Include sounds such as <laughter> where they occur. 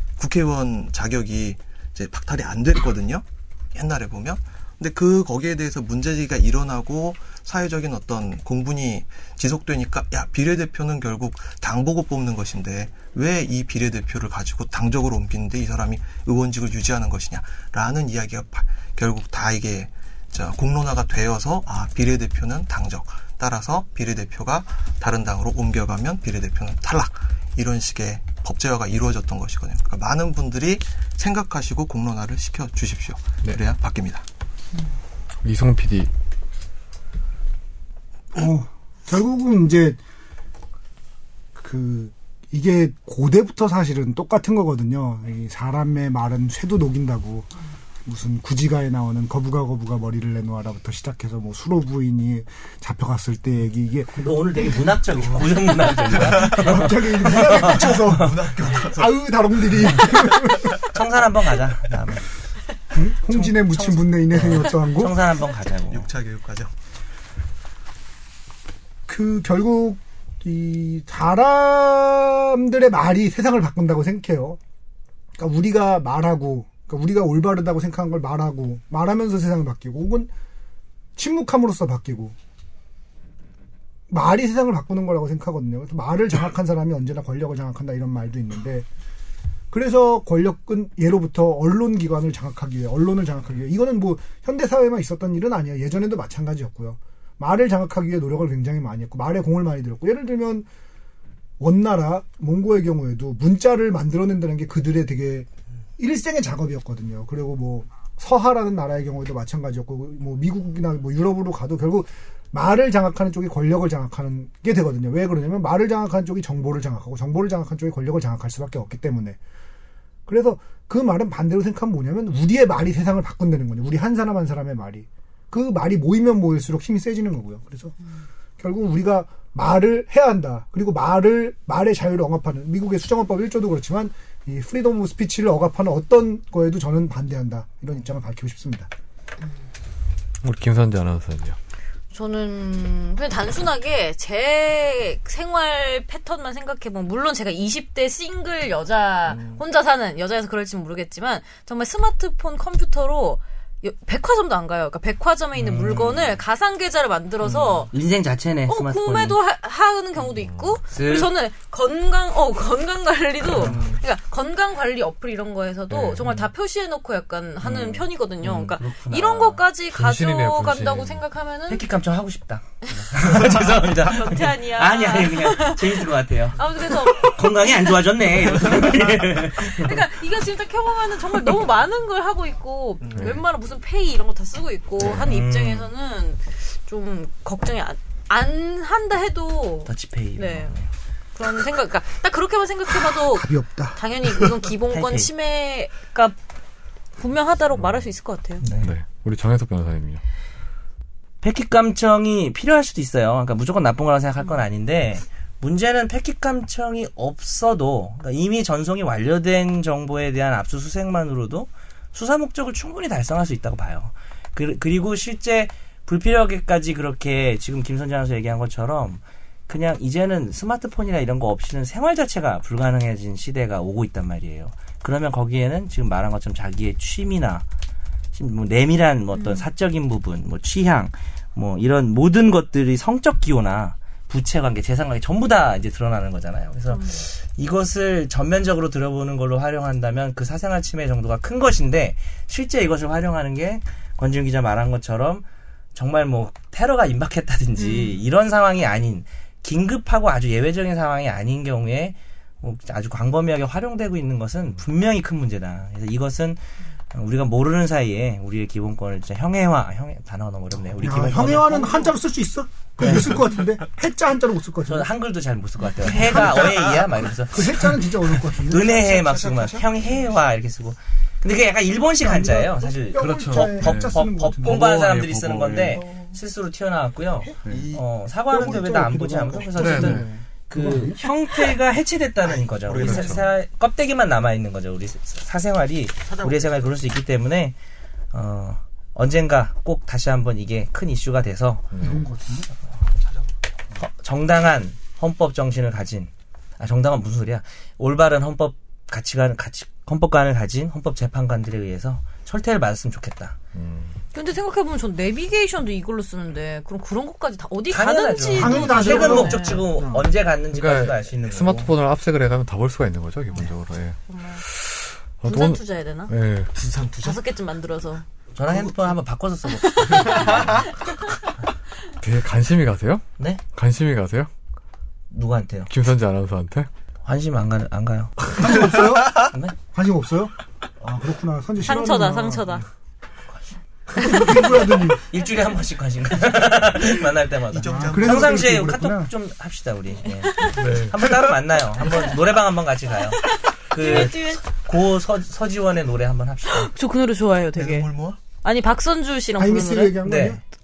국회의원 자격이 이제 박탈이 안 됐거든요. 옛날에 보면. 근데 그 거기에 대해서 문제지가 일어나고 사회적인 어떤 공분이 지속되니까 야 비례대표는 결국 당 보고 뽑는 것인데 왜 이 비례대표를 가지고 당적으로 옮기는데 이 사람이 의원직을 유지하는 것이냐라는 이야기가 바- 결국 다 이게 자, 공론화가 되어서 아 비례대표는 당적 따라서 비례대표가 다른 당으로 옮겨가면 비례대표는 탈락 이런 식의 법제화가 이루어졌던 것이거든요. 그러니까 많은 분들이 생각하시고 공론화를 시켜 주십시오. 네. 그래야 바뀝니다. <laughs> 이성 PD. 어, 결국은 이제 그 이게 고대부터 사실은 똑같은 거거든요. 이 사람의 말은 쇠도 녹인다고 무슨 구지가에 나오는 거부가 거부가 머리를 내놓아라부터 시작해서 뭐 수로 부인이 잡혀갔을 때 얘기 이게 너 오늘 되게 어, 문학적이고 고정문학적이야. 갑자기 <laughs> 문학에 꽂혀서 아유 <laughs> 다롱들이 청산 한번 가자. 다음에. 홍진에 묻힌 분내 인내생이 어떠한고 청산 한번 가자고. 육차 교육과정. 그 결국 이 사람들의 말이 세상을 바꾼다고 생각해요. 그러니까 우리가 말하고 그러니까 우리가 올바르다고 생각한 걸 말하고 말하면서 세상이 바뀌고 혹은 침묵함으로써 바뀌고 말이 세상을 바꾸는 거라고 생각하거든요. 그래서 말을 장악한 사람이 언제나 권력을 장악한다 이런 말도 있는데 그래서 권력은 예로부터 언론 기관을 장악하기 위해 언론을 장악하기 위해 이거는 뭐 현대 사회만 있었던 일은 아니에요. 예전에도 마찬가지였고요. 말을 장악하기 위해 노력을 굉장히 많이 했고 말에 공을 많이 들였고 예를 들면 원나라 몽고의 경우에도 문자를 만들어낸다는 게 그들의 되게 일생의 작업이었거든요. 그리고 뭐 서하라는 나라의 경우에도 마찬가지였고 뭐 미국이나 뭐 유럽으로 가도 결국 말을 장악하는 쪽이 권력을 장악하는 게 되거든요. 왜 그러냐면 말을 장악하는 쪽이 정보를 장악하고 정보를 장악한 쪽이 권력을 장악할 수밖에 없기 때문에 그래서 그 말은 반대로 생각하면 뭐냐면 우리의 말이 세상을 바꾼다는 거죠. 우리 한 사람 한 사람의 말이 그 말이 모이면 모일수록 힘이 세지는 거고요. 그래서 결국 우리가 말을 해야 한다. 그리고 말을 말의 자유를 억압하는 미국의 수정헌법 1조도 그렇지만 이 프리덤 오브 스피치를 억압하는 어떤 거에도 저는 반대한다. 이런 입장을 밝히고 싶습니다. 우리 김선재 아나운서는요. 저는 그냥 단순하게 제 생활 패턴만 생각해보면 물론 제가 20대 싱글 여자 음. 혼자 사는 여자여서 그럴지 는 모르겠지만 정말 스마트폰 컴퓨터로 여- 백화점도 안 가요. 그러니까 음. 백화점에 있는 물건을 가상 계좌를 만들어서 인생 자체네 어, 스마트폰. 구매도 하, 는 경우도 있고 네. 그리고 저는 건강 어 건강 관리도 음. 그러니까 건강 관리 어플 이런 거에서도 네. 정말 다 표시해 놓고 약간 하는 편이거든요. 그러니까 음. 그렇구나. 이런 것까지 분신이네요, 가져간다고 분신. 생각하면은 패키 감청 하고 싶다. <laughs> 죄송합니다. 변태 아니야. <laughs> 아니 아니 그냥 재밌을 것 같아요. 아무튼 그래서 <laughs> 건강이 안 좋아졌네. <laughs> 이러면서. 그러니까 이거 지금 딱 켜보면은 정말 너무 많은 걸 하고 있고 음. 네. 웬만한 무슨 페이 이런 거 다 쓰고 있고 하는 입장에서는 좀 걱정이 안, 안 한다 해도 더치페이. 아, 이런 네. 거. 그런 생각 그러니까 딱 그렇게만 생각해봐도 답이 없다. 당연히 <laughs> 이건 기본권 타이페이. 음. 침해가 분명하다고 말할 수 있을 것 같아요. 네. 우리 정혜석 변호사님요. 패킷 감청이 필요할 수도 있어요. 그러니까 무조건 나쁜 거라고 생각할 건 아닌데 문제는 패킷 감청이 없어도 그러니까 이미 전송이 완료된 정보에 대한 압수수색만으로도 수사 목적을 충분히 달성할 수 있다고 봐요. 그, 리고 실제 불필요하게까지 그렇게 지금 김선재 아나운서 얘기한 것처럼 그냥 이제는 스마트폰이나 이런 거 없이는 생활 자체가 불가능해진 시대가 오고 있단 말이에요. 그러면 거기에는 지금 말한 것처럼 자기의 취미나 뭐 내밀한 뭐 어떤 사적인 부분, 뭐 취향, 뭐 이런 모든 것들이 성적 기호나 부채 관계, 재산 관계 전부 다 이제 드러나는 거잖아요. 그래서 이것을 전면적으로 들어보는 걸로 활용한다면 그 사생활 침해 정도가 큰 것인데 실제 이것을 활용하는 게 권지훈 기자 말한 것처럼 정말 뭐 테러가 임박했다든지 이런 상황이 아닌 긴급하고 아주 예외적인 상황이 아닌 경우에 뭐 아주 광범위하게 활용되고 있는 것은 분명히 큰 문제다. 그래서 이것은 우리가 모르는 사이에 우리의 기본권을 진짜 형해화, 형해 단어가 너무 어렵네요. 우리 아, 기본권을 형해화는 한자로 쓸 수 있어? 그 못쓸 것 같은데 해자 한자로 못 쓸 것 저는 같은데 한글도 잘 못 쓸 것 같아요. 해가 어해이야 막 이러면서 그 해자는 진짜 어려울 것 같은데 은혜해 막 쓰고 그렇죠. 막 형해와 이렇게 쓰고. 근데 그게 약간 일본식 한자예요. 사실 그렇죠. 법, 법자 법, 법, 쓰는 거 법 같은데. 공부하는 법어예요, 사람들이 법어. 쓰는 건데 실수로 튀어나왔고요. 이 어, 사과하는데 왜 나 안 보지 아무도 그래서 어쨌든 그 형태가 해체됐다는 거죠. 우리 사, 사- 껍데기만 남아 있는 거죠. 우리 사- 사생활이 우리의 생활이 그럴 수 있기 때문에 어, 언젠가 꼭 다시 한번 이게 큰 이슈가 돼서 그런 것 같은데 허- 정당한 헌법 정신을 가진 아 정당한 무슨 소리야 올바른 헌법 가치관 가치 헌법관을 가진 헌법 재판관들에 의해서 철퇴를 맞았으면 좋겠다. 근데 생각해보면 전 내비게이션도 이걸로 쓰는데 그럼 그런 것까지 다 어디 당연하죠. 가는지 음. 당연히 다 최근 그럼. 목적지고 언제 갔는지까지도 그러니까 알 수 있는 거고. 스마트폰을 압색을 해가면 다 볼 수가 있는 거죠, 기본적으로. 예. 어, 분산 돈- 투자해야 되나? 아, 예. 부산 투자 다섯 개쯤 만들어서 음. 저랑 핸드폰 한번 바꿔서 써봅시다. 되게 관심이 가세요? 네? 관심이 가세요? 누구한테요? 김선재 아나운서한테? 관심 안, 가, 안 가요. 관심 없어요? 네? 관심 없어요? 아 그렇구나 선재 상처다 음. 싫어하는구나. 상처다. 일부라더니 <laughs> 일주일에 한 번씩 관심 가 <laughs> 만날 때마다. 아, 이정장 그래서 평상시에 그렇게 카톡 보냈구나. 좀 합시다 우리. 예. 한번 따로 만나요. 한번 노래방 한번 같이 가요. 그 그고 서지원의 노래 한번 합시다. 네, 저 그 노래 좋아해요 되게 되게. 뭘 아니 박선주 씨랑 부른 아이미스 노래. 얘기한 거예요? 네.